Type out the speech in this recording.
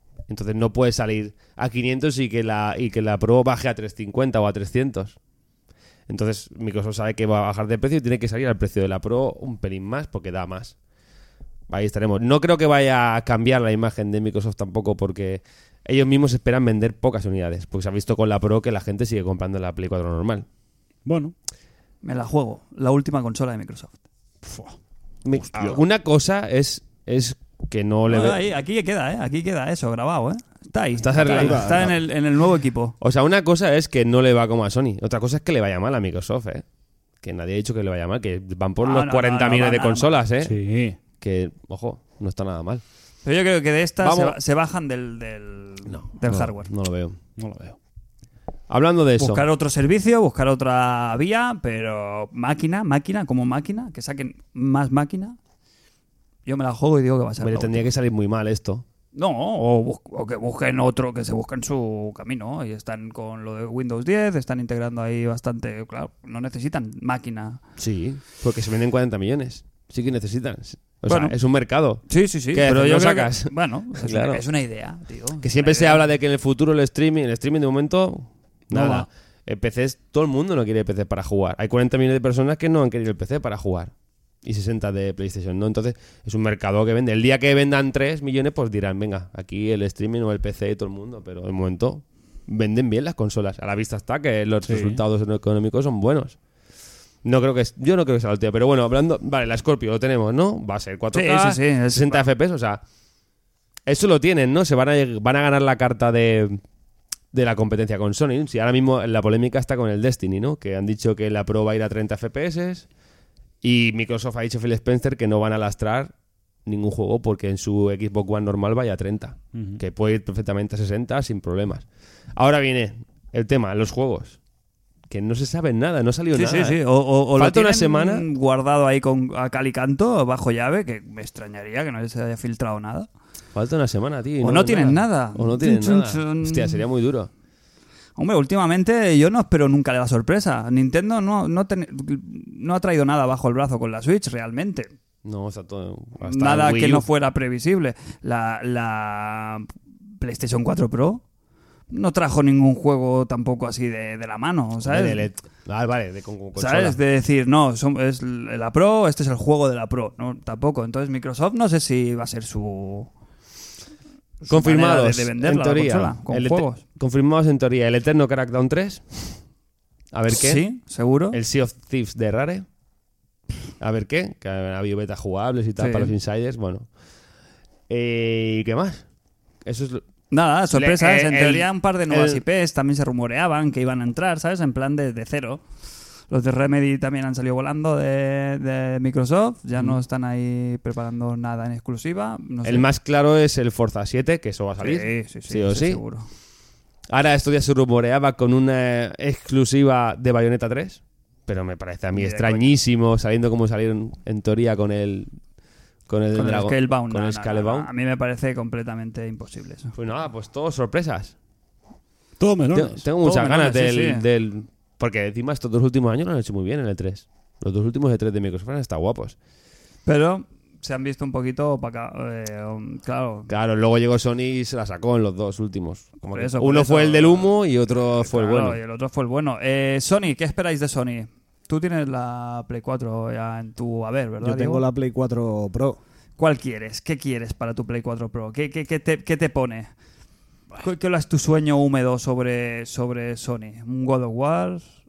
Entonces no puede salir a 500 y que la, y que la Pro baje a 350 o a 300. Entonces Microsoft sabe que va a bajar de precio y tiene que salir al precio de la Pro un pelín más porque da más. Ahí estaremos. No creo que vaya a cambiar la imagen de Microsoft tampoco porque ellos mismos esperan vender pocas unidades. Porque se ha visto con la Pro que la gente sigue comprando la Play 4 normal. Bueno, Me la juego, la última consola de Microsoft. Me- Alguna cosa es, es que no le... ve- Ah, ahí, aquí queda, ¿eh? Aquí queda eso grabado, ¿eh? Está ahí. Estás está ahí, arreglando. está en, el, en el nuevo equipo. O sea, una cosa es que no le va como a Sony. Otra cosa es que le vaya mal a Microsoft, ¿eh? Que nadie ha dicho que le vaya mal, que van por No, los no, 40 no, no va millones de nada mal. consolas, ¿eh? sí. Que, ojo, no está nada mal. Pero yo creo que de estas Vamos. se, ba- se bajan del, del, del No, hardware. No lo veo. No lo veo. Hablando de eso, Buscar otro servicio, buscar otra vía, pero máquina, máquina, como máquina, que saquen más máquina. Yo me la juego y digo que va a ser. me le la tendría que salir muy mal esto. No, o, bus- o que busquen otro, que se busquen su camino. Y están con lo de Windows 10, están integrando ahí bastante. Claro, no necesitan máquina. Sí. Porque se venden 40 millones. Sí que necesitan. O Bueno. sea, es un mercado. Sí, sí, sí. ¿Qué? Pero ¿No yo creo sacas? que- bueno, es, Claro. una, es una idea, tío. Que siempre se habla de que en el futuro el streaming, el streaming de momento, No nada. va. El PC es- todo el mundo no quiere PC para jugar. Hay 40 millones de personas que no han querido el PC para jugar. Y 60 de PlayStation, ¿no? Entonces, es un mercado que vende. El día que vendan 3 millones, pues dirán, venga, aquí el streaming o el PC y todo el mundo. Pero de momento, venden bien las consolas. A la vista está que los resultados económicos son buenos. No creo que es- yo no creo que sea la última, pero bueno, hablando, vale, la Scorpio lo tenemos, ¿no? Va a ser 4K, Sí, sí, sí, es- 60 FPS, o sea, eso lo tienen, ¿no? Se van a, van a ganar la carta de, de la competencia con Sony. Si ahora mismo la polémica está con el Destiny, ¿no? Que han dicho que la Pro va a ir a 30 FPS y Microsoft ha dicho Phil Spencer que no van a lastrar ningún juego porque en su Xbox One normal vaya a 30, que puede ir perfectamente a 60 sin problemas. Ahora viene el tema, los juegos, que no se sabe nada, no ha salido Sí, nada. sí, sí. ¿eh? O, o- o lo Falta una tienen semana. guardado ahí con a cal y canto, bajo llave, que me extrañaría que no se haya filtrado nada. Falta una semana, tío. y O no tienen nada. O no tienen Chun, nada. chun, chun. Hostia, sería muy duro. Hombre, últimamente yo no espero nunca la sorpresa. Nintendo no, no, ten- no ha traído nada bajo el brazo con la Switch realmente. No, está todo. hasta Nada Wii que U. no fuera previsible. La, la PlayStation 4 Pro no trajo ningún juego tampoco así de, de la mano, ¿sabes? De LED. Ah, vale, de con, con consola. ¿Sabes? De decir, no, son- es la Pro, este es el juego de la Pro. No, tampoco. Entonces Microsoft no sé si va a ser su... su manera Confirmados De, de venderla, en la teoría. consola, con El ete- juegos. Confirmados en teoría. El Eterno Crackdown 3. A ver qué. Sí, seguro. El Sea of Thieves de Rare. A ver qué. Que ha habido betas jugables y tal Sí. para los insiders. Bueno. Eh, ¿Y qué más? Eso es lo- Nada, sorpresas. Le- en el- teoría, un par de nuevas el- IPs también se rumoreaban que iban a entrar, ¿sabes? En plan de, de cero. Los de Remedy también han salido volando de, de Microsoft. Ya no están ahí preparando nada en exclusiva. No sé. Mm. El más claro es el Forza 7, que eso va a salir. Sí, sí, sí, sí o sí, sí. seguro. Ahora esto ya se rumoreaba con una exclusiva de Bayonetta 3, pero me parece a mí Ni de extrañísimo saliendo como salieron en teoría con el con el Con el dragón- Scalebound. con no, el no, no, Scalebound. no. A mí me parece completamente imposible eso. Pues nada, pues todo sorpresas. Todo Te- menos. Tengo, muchas ganas melones, del, sí, sí. del- porque encima estos dos últimos años lo han hecho muy bien en el 3. Los dos últimos de 3 de Microsoft han estado guapos. Pero se han visto un poquito para acá. claro. Claro, luego llegó Sony y se la sacó en los dos últimos. Como Por que eso, por uno eso. fue el del humo y otro fue el claro, bueno. Y el otro fue el bueno. Eh, Sony, ¿qué esperáis de Sony? Tú tienes la Play 4 ya en tu haber, ¿verdad? Yo Diego? tengo la Play 4 Pro. ¿Cuál quieres? ¿Qué quieres para tu Play 4 Pro? ¿Qué, qué- qué te, qué te pone? ¿Cu- ¿Cuál es tu sueño húmedo sobre, sobre Sony? ¿Un God of War?